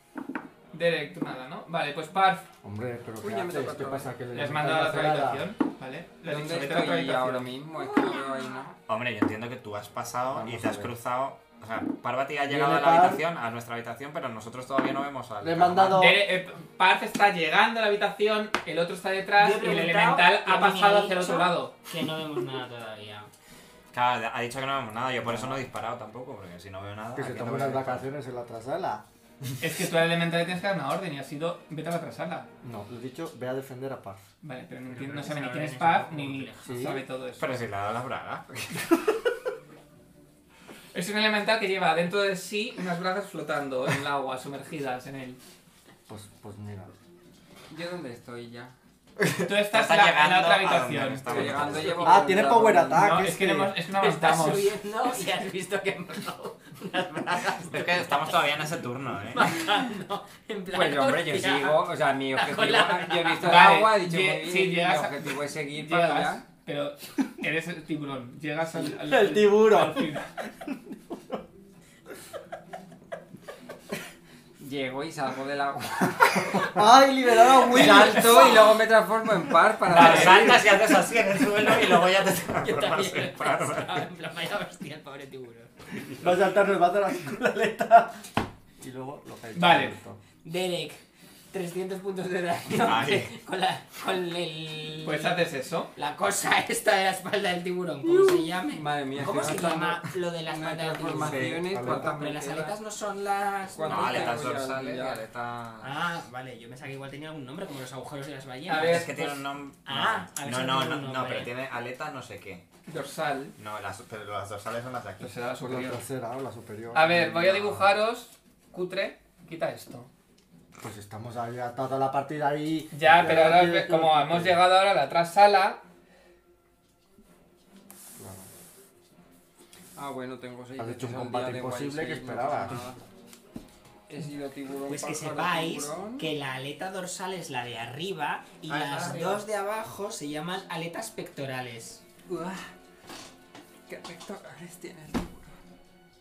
Derek, tú nada, ¿no? Vale, pues Parf, Hombre, pero Uy, ¿qué ya me haces? toca ¿Qué otra pasa? Que le le has metes mandado a la la otra cerada? habitación. Vale, le has dicho, vete ¿Dónde a la otra estoy habitación. ahora mismo? Es que no veo ahí nada. Hombre, yo entiendo que tú has pasado Vamos y te a has ver. cruzado. O sea, Parvati ha Viene llegado a la Parv. habitación, a nuestra habitación, pero nosotros todavía no vemos al. Le he calamar. mandado- Dere- eh, Parf está llegando a la habitación, el otro está detrás y Yo he el preguntado elemental y a ha mí me pasado ha hacia el otro dicho- lado. Que no vemos nada todavía. Claro, ha dicho que no vemos nada, yo por eso no he disparado tampoco, porque si no veo nada. Que se aquí Ah, no tome veo unas nada. vacaciones en la otra sala. Es que tú al elemental le tienes que dar una orden y ha sido vete a la otra sala. No, lo he dicho, ve a defender a Parf. Vale, pero no, Pero entiendo- no no sabe ni sabe quién es ni Parf cómo ni complejo. sabe todo eso. Pero si le ha dado las bragas. Es un elemental que lleva dentro de sí unas brazas flotando en el agua, sumergidas en él. Pues, pues mira. ¿Yo dónde estoy ya? Tú estás Está en la- en llegando la otra a donde habitación. estamos. Estoy llegando, llevo Ah, tiene contra- power attack. No, que es es que, que- no hemos- es que no Estás avanzamos. subiendo y has visto que hemos dado unas bragas. Es que estamos todavía en ese turno, ¿eh? bajando, en plan, Pues hombre, yo hostia. sigo, o sea, mi Está objetivo, colada. yo he visto el Vale, agua, he lle- dicho, muy bien, si mi llegas a- objetivo es seguir para Llegas, allá. pero eres el tiburón. Llegas al. al- El tiburón. al final. Llego y salgo del agua. ¡Ay, liberado a Will! Salto y luego me transformo en par para... Vale, saltas y haces así en el suelo y luego ya te Yo transformas también lo he en parva. pensado, en plan, vaya hostia, el pobre tiburón. Va a saltarnos, va a dar así con la aleta. Y luego lo cae. Vale. Derek, 300 puntos de daño Ay. con la, con el, Pues haces eso. la cosa esta de la espalda del tiburón, ¿cómo se llame? Madre mía, ¿Cómo se estoy gastando llama lo de la Unas espalda del tiburón? transformaciones, Sí, ¿cuántas Pero me las quedan? aletas no son las... ¿Cuántas No, no, aletas? aletas voy a dorsales y olvidar. aletas... Ah, vale, yo pensaba que igual tenía algún nombre, como los agujeros de las ballenas. A ver, Es que tiene un nombre... Ah, a ver no, si no, tiene no, un no, nombre. pero tiene aleta no sé qué. Dorsal. No, las, pero las dorsales son las de aquí. Pues será la Por la superior. tercera o la superior. A ver, voy a dibujaros. Cutre. Quita esto. Pues estamos ahí a toda la partida ahí. Ya, pero ahora os ve- como hemos llegado ahora a la otra sala, Claro. Ah, bueno, tengo seis Has hecho veces un al combate día de imposible guay, que seis, no esperaba. pasa nada. He sido tiburón Pues que pájaro, sepáis tiburón. que la aleta dorsal es la de arriba y Ah, es la de las arriba. dos de abajo se llaman aletas pectorales. Uah, ¿Qué pectorales tiene el tiburón?